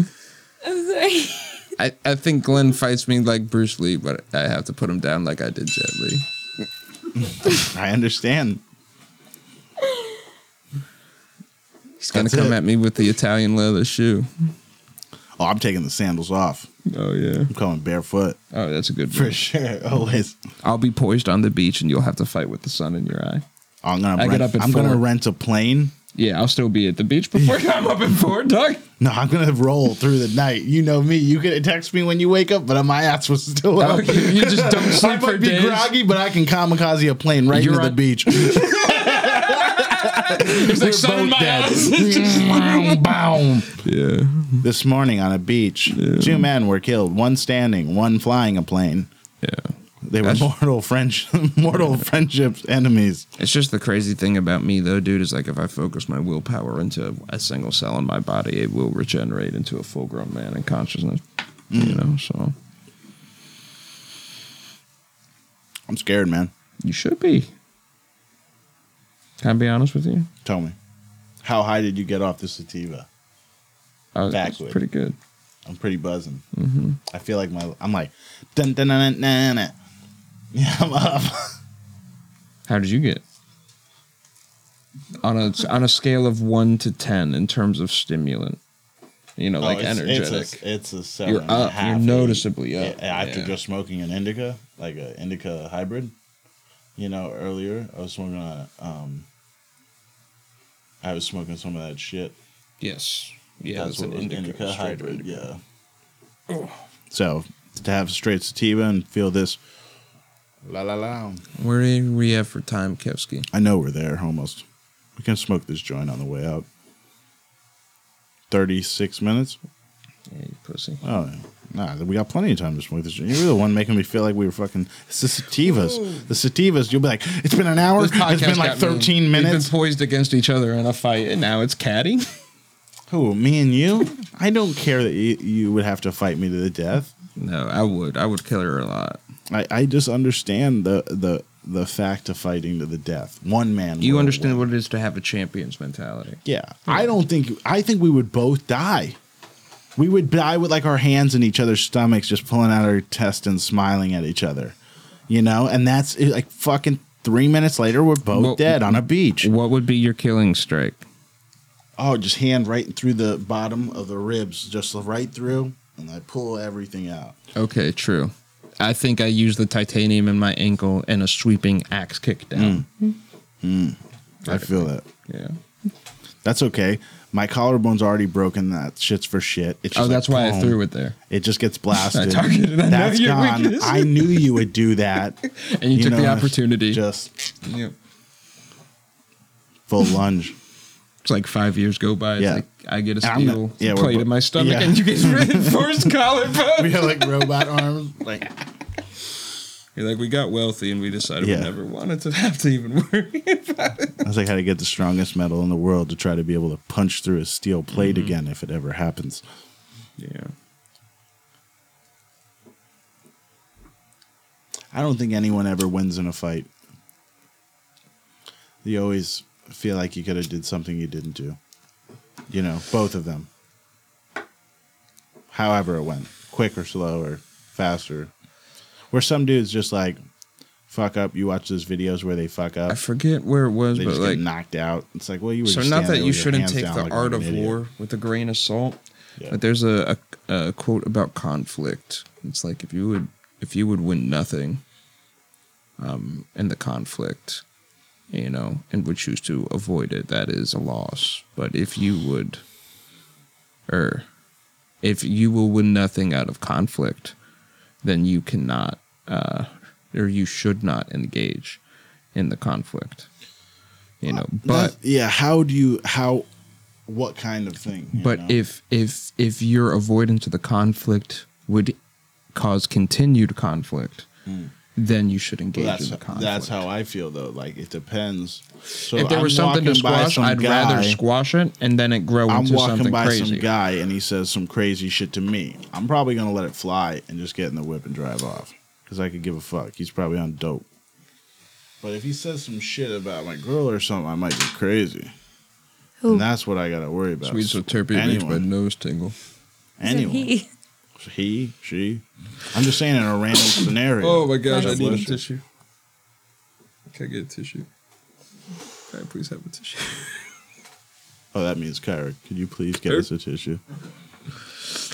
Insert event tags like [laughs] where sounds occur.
I'm sorry. I, I think Glenn fights me like Bruce Lee, but I have to put him down like I did Jet Li. I understand. He's gonna That's come it. at me with the Italian leather shoe. Oh, I'm taking the sandals off. Oh yeah. I'm coming barefoot Oh, that's a good [laughs] for one. sure. Always. I'll be poised on the beach, and you'll have to fight with the sun in your eye. I'm gonna. I rent, get up at I'm gonna four. rent a plane. Yeah, I'll still be at the beach before I'm up at four, dog. No, I'm gonna roll through the night. You know me. You can text me when you wake up, but my ass was still Oh, up. you- [laughs] you just don't I sleep for might be days. groggy, but I can kamikaze a plane right You're into on- [laughs] the beach. It's like sun in my eyes. [laughs] boom, boom. Yeah. This morning on a beach, two men were killed. One standing, one flying a plane. Yeah. They were That's- mortal French, [laughs] mortal friendships enemies. It's just the crazy thing about me, though, dude, is like if I focus my willpower into a single cell in my body, it will regenerate into a full grown man in consciousness. Mm. You know, so I'm scared, man. you should be. Can I be honest with you? Tell me, how high did you get off the sativa? I was, Backward. pretty good. I'm pretty buzzing. Mm-hmm. I feel like my I'm like dun dun dun dun [laughs] dun. dun. Yeah, I'm up. How did you get? On a on a scale of one to ten in terms of stimulant, you know, like Oh, it's- energetic. It's a, it's a seven. You're and a up. half, You're eight. noticeably Yeah, up. after Yeah. just smoking an indica, like an indica hybrid. You know, earlier I was smoking a, um, I was smoking some of that shit. yes, yeah, that's, what an was indica, straight hybrid. indica. Yeah. So to have straight sativa and feel this, la la la. Where are we at for time, Kevsky? I know we're there almost. We can smoke this joint on the way out. Thirty-six minutes. Yeah, you pussy. Oh, nah, we got plenty of time to smoke this. You're the one making me feel like we were fucking. It's the sativas. The sativas. You'll be like, it's been an hour. It's been like 13 minutes. We've been poised against each other in a fight, and now it's Caddy. Who, me and you? I don't care that you, you would have to fight me to the death. No, I would. I would kill her a lot. I, I just understand the, the, the fact of fighting to the death. One man. You will understand win. what it is to have a champion's mentality. Yeah. Hmm. I don't think. I think we would both die. We would die with like our hands in each other's stomachs, just pulling out our chest and smiling at each other, you know. And that's it, like fucking three minutes later, we're both Well- dead on a beach. What would be your killing strike? Oh, just hand right through the bottom of the ribs, just right through, and I pull everything out. Okay, true. I think I used the titanium in my ankle and a sweeping axe kick Mm. down. I feel that. Yeah. That's okay. My collarbone's already broken. That shit's for shit. It's Oh, just that's like, why I boom. threw it there. It just gets blasted. targeted- I know That's your gone. weakness. [laughs] I knew you would do that. And you, took the know, opportunity. Just Yeah. full lunge. It's like five years go by. It's Yeah. like I get a And I'm steel not- yeah, we're plate bo- in my stomach, yeah. and you [laughs] get reinforced collarbone. [laughs] we have like robot arms. Like You're like, we got wealthy, and we decided Yeah. we never wanted to have to even worry. [laughs] that's like how to get the strongest metal in the world to try to be able to punch through a steel plate Mm-hmm. again if it ever happens. Yeah. I don't think anyone ever wins in a fight. You always feel like you could have did something you didn't do. You know, both of them. However it went, quick or slow or faster. Where some dudes just like fuck up. You watch those videos where they fuck up. I forget where it was, they but just like, get knocked out. It's like, well, you were so just not standing that there you with your shouldn't hands take down the like art an of idiot. war with a grain of salt, Yeah. but there's a, a, a quote about conflict. It's like if you would if you would win nothing, um, in the conflict, you know, and would choose to avoid it, that is a loss. But if you would, or if you will win nothing out of conflict, then you cannot, uh, or you should not engage in the conflict. You know, but That's- yeah, how do you how what kind of thing? you but know? if if if your avoidance of the conflict would cause continued conflict, then you should engage Hmm. Well, that's in the conflict. that's how I feel though. Like it depends. So if there was I'm something to walking by squash, some I'd guy- rather squash it and then it grow I'm into walking something by crazy. some guy and he says some crazy shit to me. I'm probably gonna let it fly and just get in the whip and drive off because I could give a fuck. He's probably on dope. But if he says some shit about my girl or something, I might be crazy. Who? And that's what I got to worry about. Sweets with terpy makes my Anyone. nose tingle. Is it Anyone. He. he? she. I'm just saying in a random scenario. Oh my gosh, I God need a bless you. tissue. Can I get a tissue? Can I please have a tissue? [laughs] Oh, that means Kyra. Could you please get us a tissue?